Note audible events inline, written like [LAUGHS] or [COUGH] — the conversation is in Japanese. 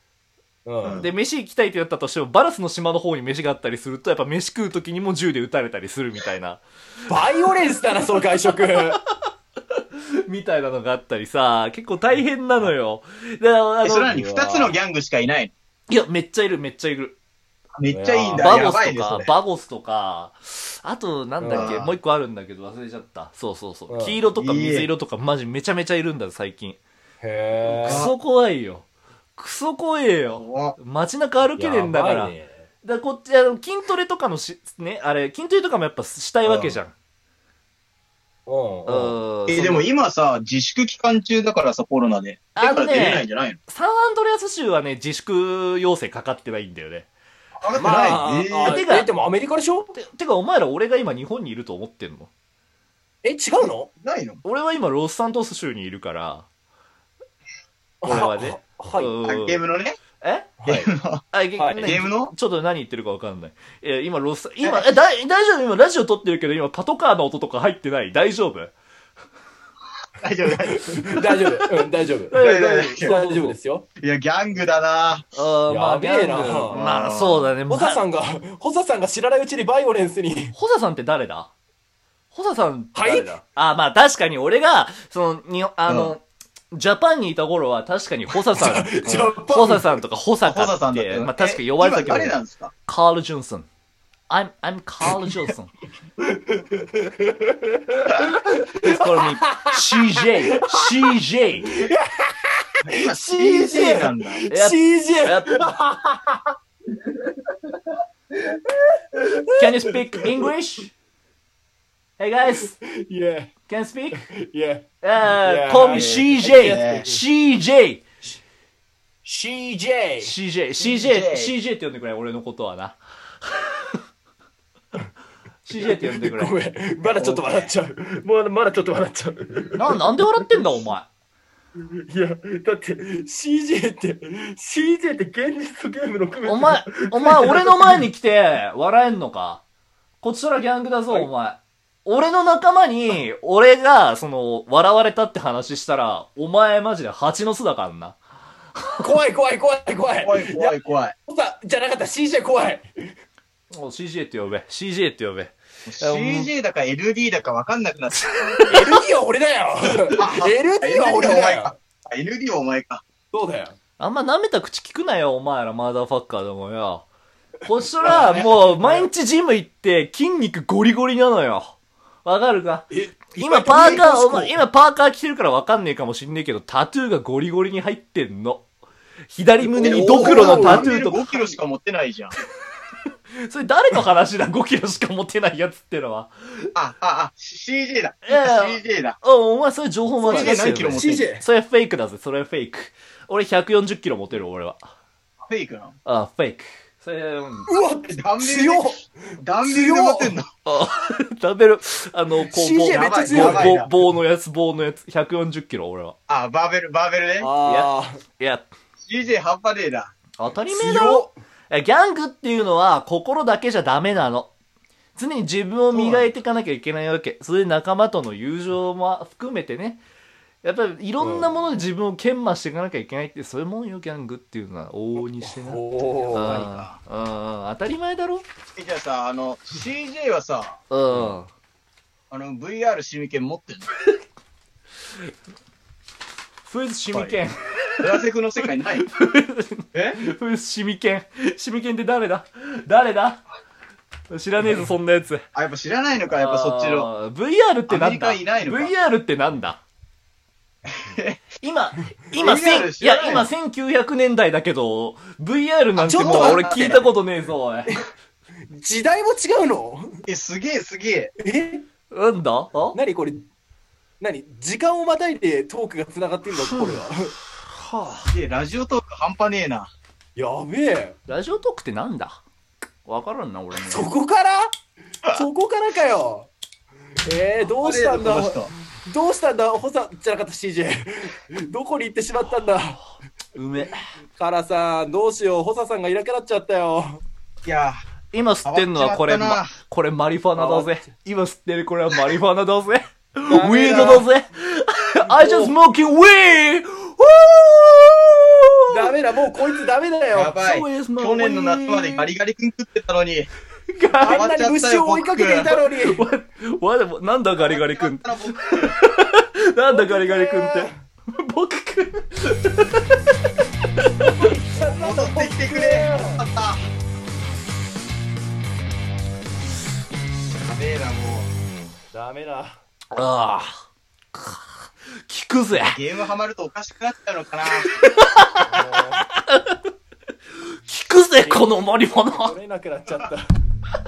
んん。で、飯行きたいってなったとしても、バラスの島の方に飯があったりすると、やっぱ飯食う時にも銃で撃たれたりするみたいな、 [LAUGHS] バイオレンスだな、その外食。みたいなのがあったりさ、結構大変なのよ。だから、あえ、それなの、のに二つのギャングしかいないのいや、めっちゃいる、めっちゃいる。めっちゃいいんだ。バやゴばスいとね、そかれ、。バゴスとか、あと、なんだっけ、うんもう一個あるんだけど忘れちゃった。そうそうそうう。ん黄色とかいいえ水色とかマジめちゃめちゃいるんだよ、最近。へクーソ怖いよ。クソ怖えよ。お街中歩けねえんだから。やばいだかねらこっち、あの、筋トレとかのし、ね、あれ、筋トレとかもやっぱしたいわけじゃん。うんううん。ん。そえ、のでも、今さ、自粛期間中だからさ、コロナで。あだのかねら出れないんじゃないのサンアンドレアス州はね、自粛要請かかってないんだよね。上がってまあ、ない。えーあてかえ、でもアメリカでしょて、てかお前ら俺が今日本にいると思ってんのえ、違うのないの俺は今ロスサントス州にいるから、俺は [LAUGHS] ね。はうい。んあゲームのね。えはい。あ、ゲはいねゲームのちょっと何言ってるかわかんない。え、今、ロス、今、え、だい、大丈夫今、ラジオ撮ってるけど、今、パトカーの音とか入ってない大丈夫 [LAUGHS] 大丈夫、大大丈丈夫。うん、大丈夫。 [LAUGHS] いやいやいや大丈夫ですよ。夫。いや、ギャングだなあーまあ、やべえギなャングまあ、そうだね。ホサさん。んが、ホサさんが知らないうちにバイオレンスに。ホサさんって誰だホサさん、はい誰だあ、まあ、確かに俺が、その、に、あの、ジャパンにいた頃は確かにホサ [LAUGHS] さん、ジャパンホサさんとかホサホカサさっ、んだってて。まあ確かに呼ばれたえけ今ど、誰なんですかカール・ジョンソン。I'm, I'm Carl [LAUGHS] Johnson. Please call me CJ, CJ. 今 CJ なんだ。や CJ! Yep. [LAUGHS] Can you speak English? Hey guys, Yeah, can you speak? yeah. Uh, call me Yeah. CJ, CJ, CJ! CJ, CJ, CJ って呼んでくれ、俺のことは [LAUGHS] な。CJ って呼んでくれご。めん、まだちょっと笑っちゃう。まだ、まだちょっと笑っちゃう。な、なんで笑ってんだ、お前。いや、だって CJ って、CJ って現実とゲームの組み合おわせ前、お前、俺の前に来て、笑えんのかこっちとらギャングだぞ、お前。俺の仲間に、俺が、その、笑われたって話したら、お前マジで蜂の巣だからな。怖い怖い怖い怖い。怖い怖い。い怖い。ホサじゃなかった、CJ 怖い。お CJ って呼べ、CJ って呼べ。 CJ だか LD だか分かんなくなっちゃ LD は俺だよ !LD はう。俺おだ前よか。LD お前か。そうだよ。あんま舐めた口聞くなよ、お前ら、マーダーファッカーでもよ。こっちとら、もう、毎日ジム行って、筋肉ゴリゴリなのよ。わかるかえ今パーカー、お前今、今パーカー着てるからわかんねえかもしんねえけど、タトゥーがゴリゴリに入ってんの。左胸にドクロのタトゥーとか。 5キロしか持ってないじゃん。それ誰の話だ ?5 キロしか持ってないやつってのは。あ、あ、あ、CJ だ。いやいや CJ だ。うん、お前それ情報間違えそれ何てキロる持ねってんの CJ。それフェイクだぜ、それフェイク。俺140キロ持てる、俺は。フェイクなのあ、フェイク。それ、うんうわダンベルで強っダンベルで持ってんのあ、食べる。あの、こう、 CJ めっちゃ強棒いやばい棒な棒のやつ、棒のやつ。140キロ、俺は。あ、バーベル、バーベルね。あいや、 CJ 半端ねえな。当たりー、前だろ強っえギャングっていうのは心だけじゃダメなの。常に自分を磨いていかなきゃいけないわけ。それで仲間との友情も含めてね、やっぱりいろんなもので自分を研磨していかなきゃいけないって、そういうもんよ、ギャングっていうのは往々にしてな。おうんうーん当たり前だろえじゃあさ、あの、CJ はさ、うん。あの、VR シミケン持ってんのフーズシミケン。 [LAUGHS] フグラセクの世界ないえーズシミケン。シミケンって誰だ誰だ知らねえぞ、そんなやつ。あ、やっぱ知らないのか、やっぱそっちの。あー VR ってなんだアメリカいないのか ?VR ってなん [LAUGHS] だ今、今、せん VR い知らないや、今1900年代だけど、VR なんてもうちょっと俺聞いたことねえ [LAUGHS] ぞ、おい。時代も違うのえ、すげえすげえ。えなんだあ何これ何時間をまたいでトークが繋がってんのこれは。すげえ、ラジオトーク半端ねえな。やべえ。ラジオトークってなんだわからんな、俺も。そこからそこからかよ。えー、どうしたんだこの人どうしたんだホサじゃなかった CJ。どこに行ってしまったんだうめえ。カラさん、どうしよう。ホサさんがいなくなっちゃったよ。いや、今吸ってんのはこれ、変わっちゃまったな、これマリファナだぜ。今吸ってるこれはマリファナだ [LAUGHS] ぜ。ウメィーだドだぜ。I just smoking weed! ダメだ、もうこいつダメだやよ。ばい。そうですもん去年の夏までガリガリ君食ってたのに。 [LAUGHS] あんなに虫を追いかけていたのに。わ、わなんだガリガリ君って。あ僕なんだガリガリ君って。 [LAUGHS] 僕くん。戻ってきてくれ。よかった。やべえな、もう。ダメだ。ああ。聞くぜ。ゲームハマるとおかしくなっちゃうのかな。聞くぜ、このマリファナ。 [LAUGHS] 取れなくなっちゃった。